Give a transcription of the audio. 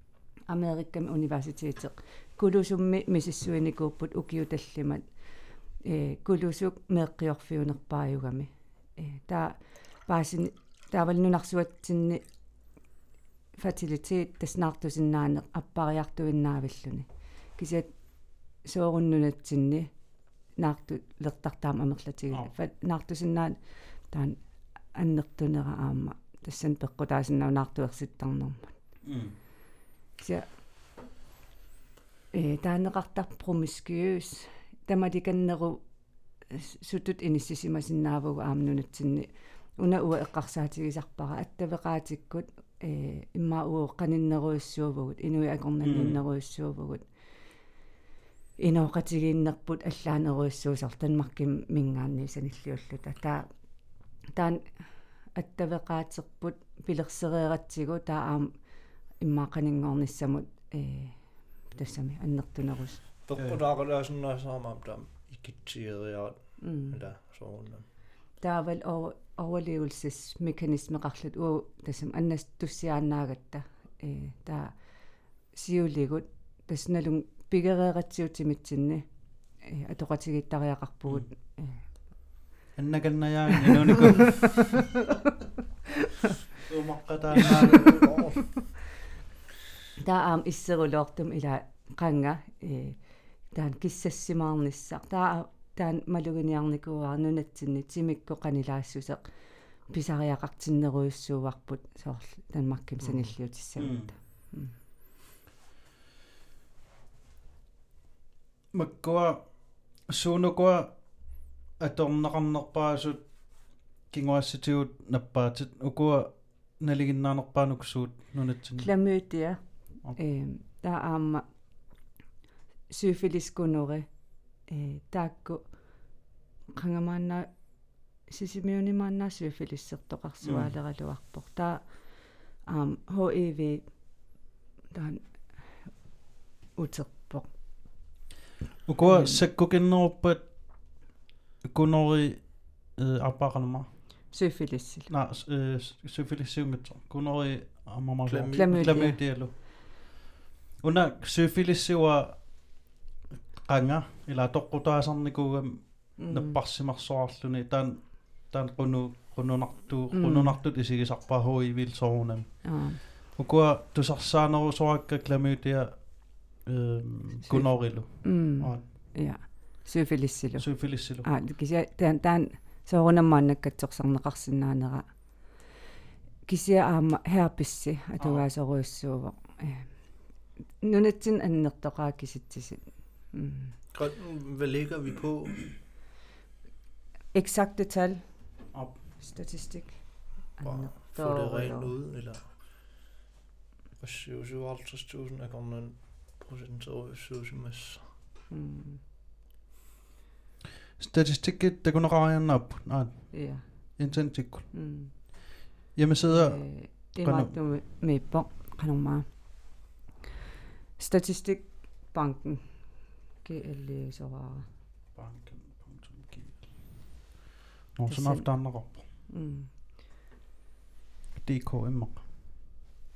америкками университетеқ кулусумми мисиссуиникууппут укиуталлимат э кулусук меэққиорфиунерпааюгами э таа паасин таавалнунарсуатсинни фатилитет таснартусиннаанеқ аппариартуиннаавиллуни. Кисат сооруннунатсинни наарту лертартаама амерлатиги. Фат наартусиннаан таан аннертунера аама. Тассан пеққутаасиннау наартуерситтарнэрмут ся э таанеқартар промискиус. Тамаликаннеру сутут иниссисимасиннаавагу аамнунатсинни уна уа эққарсаатигисарпара аттавеқаатиккут э имма уу қаниннеруиссуувгут инуи акорнаниннеруиссуувгут иноқатигииннерпут аллаанеруиссуусар танмарким мингаанни саниллиуллута таа таан аттавеқаатеқпут пилерсереератсигу таа аам иммаақанингорниссамут э тассами аннертунерус пеққулааралаасиннаасаамаам таам икитсиериаат ила соорунна таавал о overlevelsesmekanisme мekanismeqarlut уу тассам аннас туссиааннаагатта э таа сиулигут тассналун пигереератсиутимитсинни э атоқатигиттариақарпугут э. Аннаканнаяан инунику умаққатаанаа таа аам иссерулоортум ила қанга э таан киссассимаарниссаа таа таан малугиниарникуаа нунатсинни тимикко канилаассусеқ писариақартиннеруйуссууварпут соорл танмарким саниллиутиссагутта маккуа суунукуа аторнеқарнерпаасут кингуассатигут наппаатит. Укуа налигиннаанерпаануксуут нунатсин кламютия э таа аама сюфилискунуре э таакку qangamaanna сисимиунимааннаа сюфилиссертоқарсуаалералуарпор таа аам HIV таан утерпоқ укуа саккукиннеруппат кунори э аппақанама сюфилиссил на э сюфилиссиунгатсо кунори амама Klamydia. Klamydia. кламидиалу уна сюфилиссуа qanga ила тоққутаасарникуугам наппарсимарсоарлүни таан таан қуну qununartu Mm. qununartut isigisarpaa huivil soorunam аа ukua tusarsaanерусоакка кламидиа эм кунорилу м аа я сюфилиссилу сюфилиссилу аа кися таан таан соорунаммааннаккатсорсарнеқарсинаанера кися аама херписси атугаасоруйссуува э нунатсин аннертоқаа киситсисит м Godt, hvad ligger vi på? eksakte tal. Op. statistik. Bare få det rent ud, eller... Og 57.000 er kommet en procent over 70 м statistikit takunaqariannaap аа ja intensikkut м hjemmesider имаатту миппо канормаа statistik Statistikbanken. GL så Banken.gl. Någon som haft andra upp. Mm. DKM.